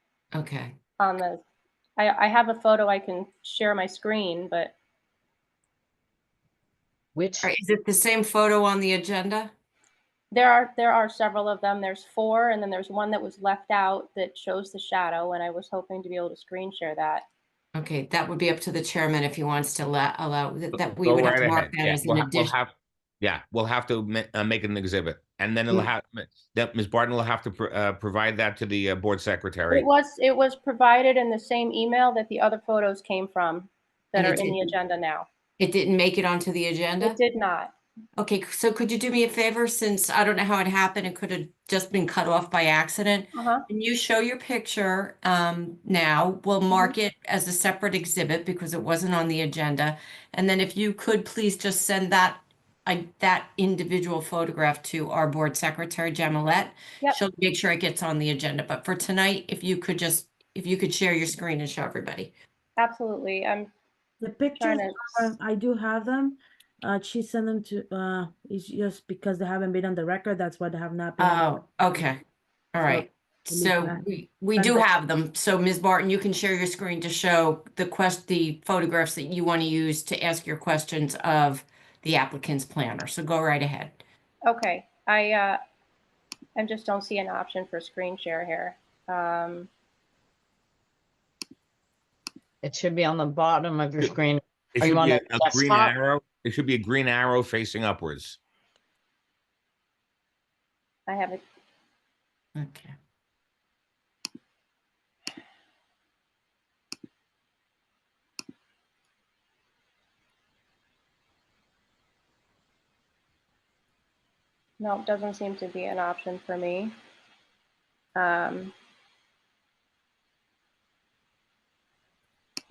Okay. on the, I, I have a photo I can share my screen, but Which, All right, Is it the same photo on the agenda? there are, there are several of them. There's four, and then there's one that was left out that shows the shadow, and I was hoping to be able to screen share that. Okay, that would be up to the chairman if he wants to allow, allow, that- that we Go would have right to mark ahead. that Yeah, as we'll an ha- we'll addition. have- Yeah, we'll have to ma- uh, make it an exhibit and then it'll Mm. have, that Ms. Barton will have to pr- uh, provide that to the uh, board secretary. It was, it was provided in the same email that the other photos came from that And are it in the didn't- agenda now. It didn't make it onto the agenda? It did not. Okay, c- so could you do me a favor, since I don't know how it happened, it could have just been cut off by accident? Uh-huh. Can you show your picture um, now? Mm-hmm. We'll mark it as a separate exhibit because it wasn't on the agenda. And then if you could please just send that, I- that individual photograph to our board secretary, Jamilette. Yep. She'll make sure it gets on the agenda, but for tonight, if you could just, if you could share your screen and show everybody. Absolutely. I'm The pictures, trying to, are- I do have them. Uh, she sent them to, uh, it's just because they haven't been on the record, that's why they have not been. on Oh, okay, all So, right. leave So that- we, we that do back. have them. So Ms. Barton, you can share your screen to show the quest, the photographs that you want to use to ask your questions of the applicant's planner. So go right ahead. okay, I, uh, I just don't see an option for screen share here. Um, it should be on the bottom of your screen. It Are you should on be a a a green desktop? arrow, it should be a green arrow facing upwards. I have it. Okay. No, it doesn't seem to be an option for me. Um,